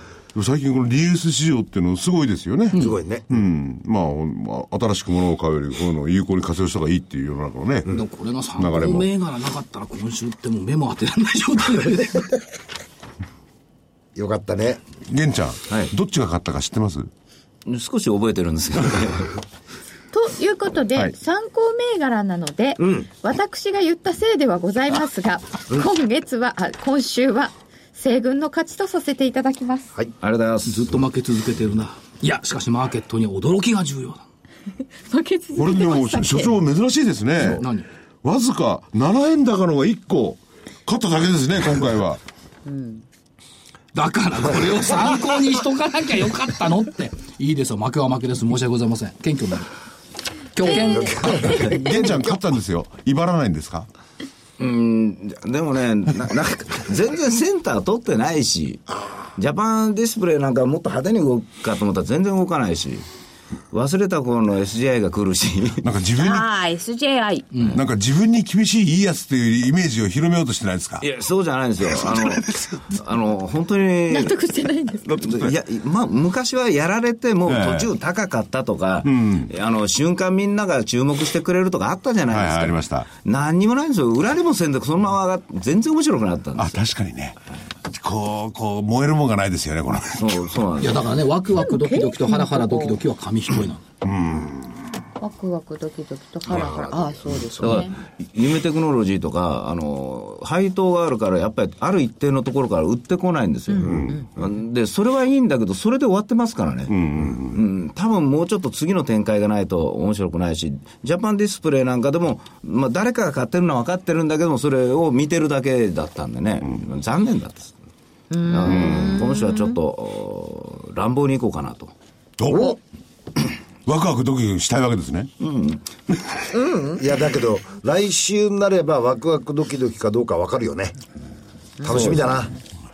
最近このリユース市場っていうのすごいですよね。すごいね。うん。まあ、まあ新しく物を買うより、こういうのを有効に活用した方がいいっていう世の中のね。でもこれが参流れ考も銘柄なかったら今週ってもう目も当てられない状態だよね。よかったね。玄ちゃん、はいどっちが買ったか知ってます 少し覚えてるんですけ どね。ということで、はい参考銘柄なので、私が言ったせいではございますが、今月はあ今週は西軍の勝ちとさせていただきますありがとうございます。ずっと負け続けてるな。いや、しかしマーケットには驚きが重要だ。負け続これけでてまも、した所っけ長珍しいですね。何わずか7円高のが1個、買っただけですね、今回は。だからこれを参考にしとかなきゃよかったのって。いいですよ、負けは負けです。申し訳ございません。謙虚になる。狂犬。玄ちゃん買ったんですよ。威張らないんですかうん、でもね、ななんか、全然センター取ってないし、ジャパンディスプレイなんかもっと派手に動くかと思ったら全然動かないし、忘れた頃の SGI が来る し、なんか自分に、ああ SJI なんか自分に厳しいいいやつっていうイメージを広めようとしてないですかいや、そうじゃないんですよ。あの、あの、本当に、納得してないんですいや、まあ、昔はやられてもええ途中高かったとか、あの、瞬間みんなが注目してくれるとかあったじゃないですか。はいありました何にもないんですよ。売られもせんで、そのまま上がっ全然面白くなかったんであ、す確かにね。こう、こう、燃えるもんがないですよね、この。よ。そう、そうなんいでや、すよ。だからね、ワクワクドキドキとハラハラドキドキは紙一重なの。ワクワクドキドキとハラハラ。ああ、そうですだからね。、夢テクノロジーとか、あの、配当があるから、やっぱりある一定のところから売ってこないんですよ。で、それはいいんだけど、それで終わってますからね。うん多分もうちょっと次の展開がないと面白くないし、ジャパンディスプレイなんかでも、まあ、誰かが買ってるのは分かってるんだけども、それを見てるだけだったんでね、残念だったです。あの今週はちょっと、お乱暴に行こうかなと。おワクワクドキドキしたいわけですね。いや、だけど、来週になればワクワクドキドキかどうかわかるよね。楽しみだな。